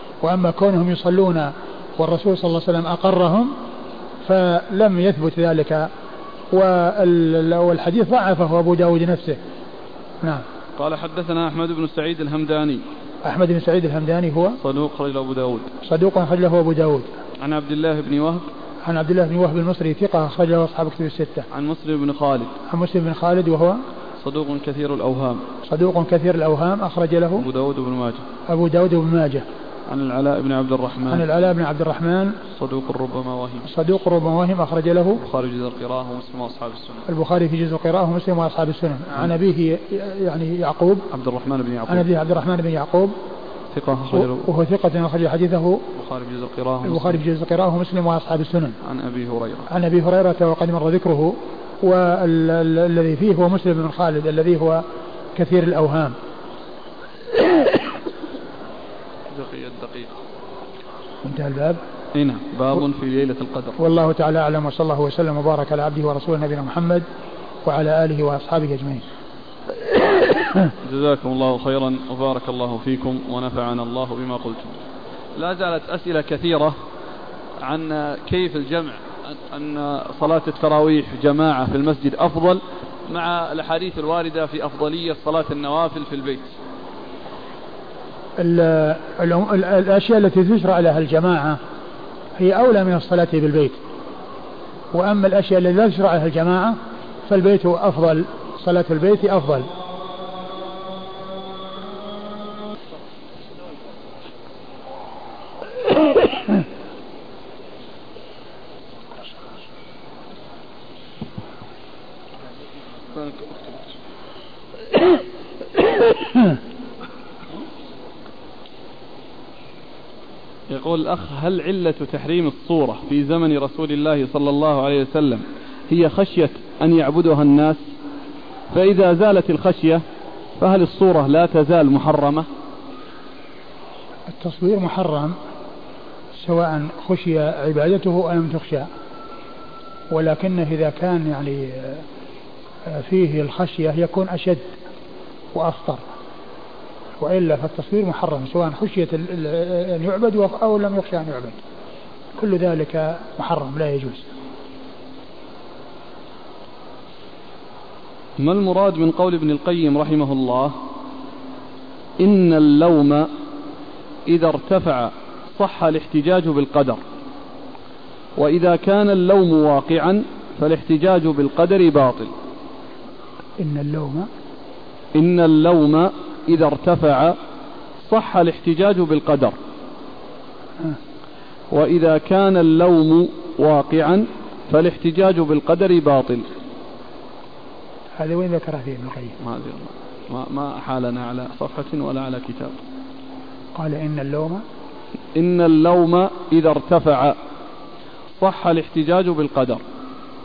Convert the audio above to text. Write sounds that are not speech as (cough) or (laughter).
وأما كونهم يصلون والرسول صلى الله عليه وسلم أقرهم فلم يثبت ذلك. والحديث ضعفه أبو داود نفسه. نعم. قال حدثنا أحمد بن سعيد الهمداني. أحمد بن سعيد الهمداني هو صدوق خرج أبو داود. صدوق خرج له أبو داود. عن عبد الله بن وهب عن عبد الله بن وهب المصري ثقة أخرج له أصحاب كتب الستة. عن مسلم بن خالد. عن مسلم بن خالد وهو صدوق كثير الأوهام. صدوق كثير الأوهام أخرج له أبو داود بن ماجه. أبو داود بن ماجه. عن العلاء بن عبد الرحمن. عن العلاء بن عبد الرحمن. صدوق ربما وهم. صدوق ربما وهم أخرج له. البخاري في جزء القراءة ومسلم وأصحاب السنن. البخاري في جزء القراءة ومسلم وأصحاب السنن. عن أبيه يعني يعقوب. عبد الرحمن بن يعقوب. عن أبيه عبد الرحمن بن يعقوب. ثقة أخرج وهو ثقة أخرج حديثه البخاري في جزء القراءة البخاري في جزء القراءة ومسلم وأصحاب السنن. عن أبي هريرة. عن أبي هريرة وقد مر ذكره والذي فيه هو مسلم بن خالد الذي هو كثير الأوهام. دقيقة دقيقة انتهى الباب. هنا نعم. باب في ليلة القدر. والله تعالى أعلم وصلى الله وسلم وبارك على عبده ورسوله نبينا محمد وعلى آله وأصحابه أجمعين. (coughs) جزاكم الله خيرا وبارك الله فيكم ونفعنا الله بما قلتم. لا زالت أسئلة كثيرة عن كيف الجمع أن صلاة التراويح جماعة في المسجد أفضل مع الأحاديث الواردة في أفضلية صلاة النوافل في البيت. الأشياء التي تشرع لها الجماعة هي أولى من الصلاة بالبيت وأما الأشياء التي لا تشرع لها الجماعة فالبيت أفضل صلاة البيت أفضل. يقول الأخ هل علة تحريم الصورة في زمن رسول الله صلى الله عليه وسلم هي خشية أن يعبدها الناس؟ فإذا زالت الخشية فهل الصورة لا تزال محرمة؟ التصوير محرم سواء خشي عبادته أم لم تخشى. ولكنه إذا كان يعني فيه الخشية يكون أشد وأخطر وإلا فالتصوير محرم سواء خشية أن يعبد أو لم يخشى أن يعبد. كل ذلك محرم لا يجوز. ما المراد من قول ابن القيم رحمه الله؟ إن اللوم إذا ارتفع صح الاحتجاج بالقدر وإذا كان اللوم واقعا فالاحتجاج بالقدر باطل. إن اللوم إن اللوم إذا ارتفع صح الاحتجاج بالقدر وإذا كان اللوم واقعا فالاحتجاج بالقدر باطل. هذا وين ذكره فيه ابن القيم؟ ما ما حالنا على صفحة ولا على كتاب. قال إن اللوم إن اللوم إذا ارتفع صح الاحتجاج بالقدر.